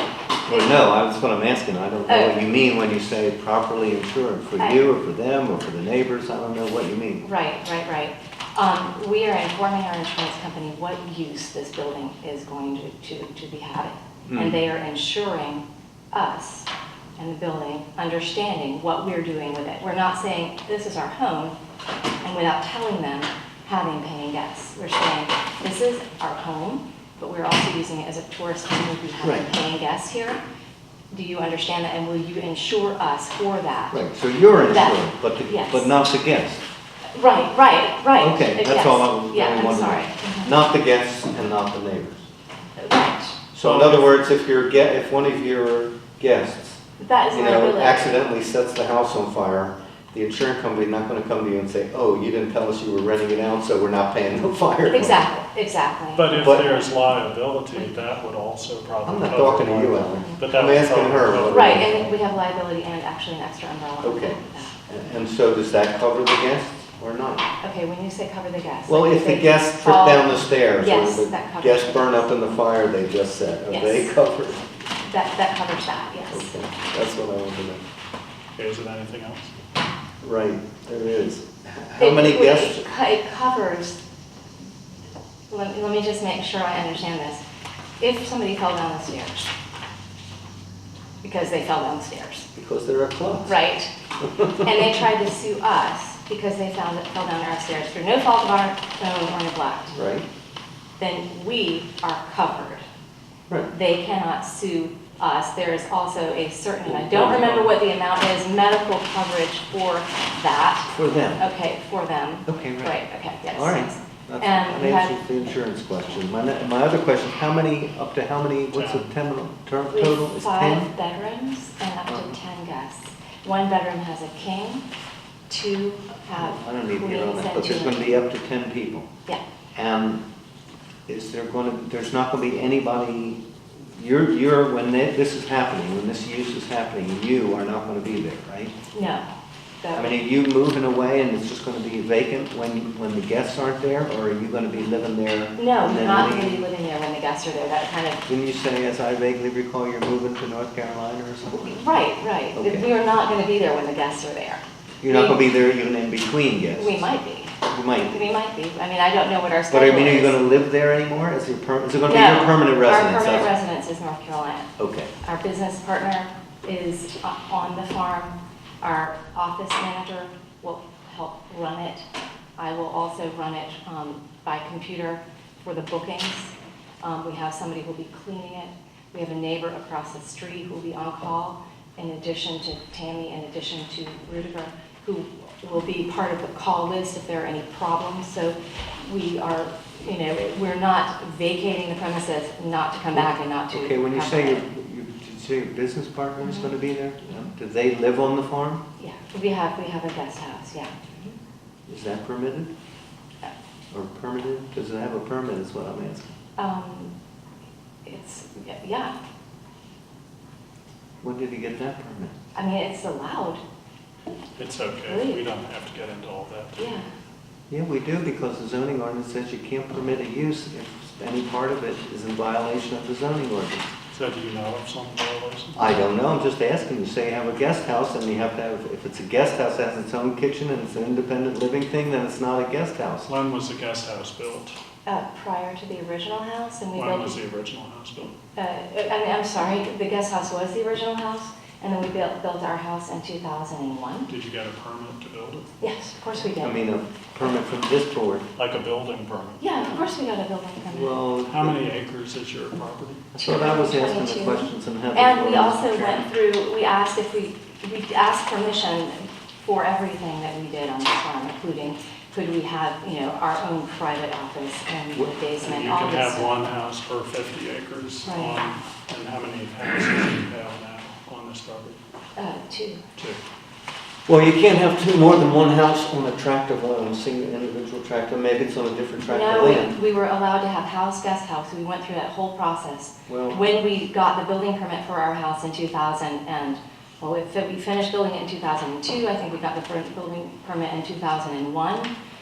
Or no, I- that's what I'm asking, I don't know what Oh. you mean when you say properly insured, for you or for them or for the neighbors, I don't know what you mean. Right, right, right. Um, we are informing our insurance company what use this building is going to, to, to be having. Hmm. And they are insuring us and the building, understanding what we're doing with it. We're not saying, this is our home, and without telling them, having paying guests. We're saying, this is our home, but we're also using it as a tourist home, we have Right. paying guests here. Do you understand that, and will you insure us for that? Right, so you're That- insured, but, the- yes. but not the guests. Right, right, right. Okay, Yes. that's all I was, Yeah, I I'm wanted to sorry. Mm-hmm. know. Not the guests and not the neighbors. Mhm. Right. So in other words, if your, ge- if one of your guests, That is you know, liability. accidentally sets the house on fire, the insurance company's not gonna come to you and say, oh, you didn't tell us you were renting it out, so we're not paying the fire. Exactly, exactly. But if But- there's liability, that would also probably. I'm not cover talking to you, liability. Alan. But that I'm would asking cover her. liability. Right, and we have liability and actually an extra umbrella. on Okay. top of that. And so does that cover the guests or not? Okay, when you say cover the guests. Well, like if the they guests trip fall- down the stairs or Yes, the that covers guests it. burn up in the fire they just said, are they Yes. covered? That, that covers that, yes. Okay, That's what I want to know. Okay, is there anything else? Right, there is. How It- many it- guests? it co- It covers, let, let me just make sure I understand this. If somebody fell down the stairs, because they fell down the stairs, Because there are clubs. right? And they tried to sue us because they found it fell down our stairs through no fault of our own or neglect. Right? then we are covered. Right. They cannot sue us. There is also a certain, I don't remember what the amount is, medical coverage for that, For them. okay, for them. Okay, right. Right, okay, Oh, yes. All right. yes. That's- And That we answers have, the insurance question. My, ne- my other question, how many, up to how many, what's the Ten. terminal, term we total? have It's five 10? bedrooms and up Uh-huh. to 10 guests. One bedroom has a king, two have I don't need to queens hear all that, and but there's going to two. be up to 10 people. Yeah, And is there going to, there's not going to be anybody, you're, you're, when thi- this is happening, when this use is happening, you are not going to be there, right? no. I That- mean, are you moving away and it's just going to be vacant when, when the guests aren't there? Or are you going to be living there? No, and we're then not leave? going to be living there when the guests are there. That kind of Didn't you say, as I vaguely recall, you're moving to North Carolina or something? Right, right. Okay. We are not going to be there when the guests are there. You're not going to be there even in between guests? We might be. You might be. We might be. I mean, I don't know what our But schedule is. I mean, are you going to live there anymore? Is your per, is it going to be your No, permanent residence? Our permanent That's- residence is North Carolina. Okay, Our business partner is o- on the farm. Our office manager will help run it. I will also run it um, by computer for the bookings. Um, We have somebody who'll be cleaning it. We have a neighbor across the street who'll be on call, in addition to Tammy, in addition to Rudiger, who will be part of the call list if there are any problems. So we are, you know, we're not vacating the premises not to come back and not to. Mm-hmm. okay, when you come say in. your, your- did you say your business partner is going to be there? Do they live on the farm? Yeah, we have, we have a guest house, yeah. Is that permitted? Mm-hmm. Yeah. Or permitted? Does it have a permit is what I'm asking. Um, It's, yeah, When did you get that permit? I mean, it's allowed, It's okay, we don't have to get into all that. yeah. Yeah, we do because the zoning ordinance says you can't permit a use if any part of it is in violation of the zoning ordinance. So do you know of some violations? I don't know, I'm just asking, you say you have a guest house, and you have to have, if it's a guest house, that has its own kitchen, and it's an independent living thing, then it's not a guest house. When was the guest house built? Uh, Prior to the original house, and we When was built, the original house built? uh, I mean, I'm sorry, the guest house was the original house, and then we built, built our house in 2001. Did you get a permit to build it? Yes, of course we I did. mean, a permit from this board, Like a building permit? Yeah, of course we got a building permit. well. How many acres is your property? I thought I was asking the 22. questions and having. And we also went through, we asked if we, we asked permission for everything that we did on this farm, including could we have, you know, our own private office and the What- And basement, you all can this. have one house per 50 acres Right. on, and how many houses do you have now on this property? Uh, two. Two. Well, you can't have two, more than one house on a tract of land, on a single individual tract, or maybe it's on a different tract No, of land. we, we were allowed to have house, guest house, we went through that whole process. Well, When we got the building permit for our house in two thousand and, well, we fi- we finished building it in two thousand and two, I think we got the fir- building permit in two thousand and one.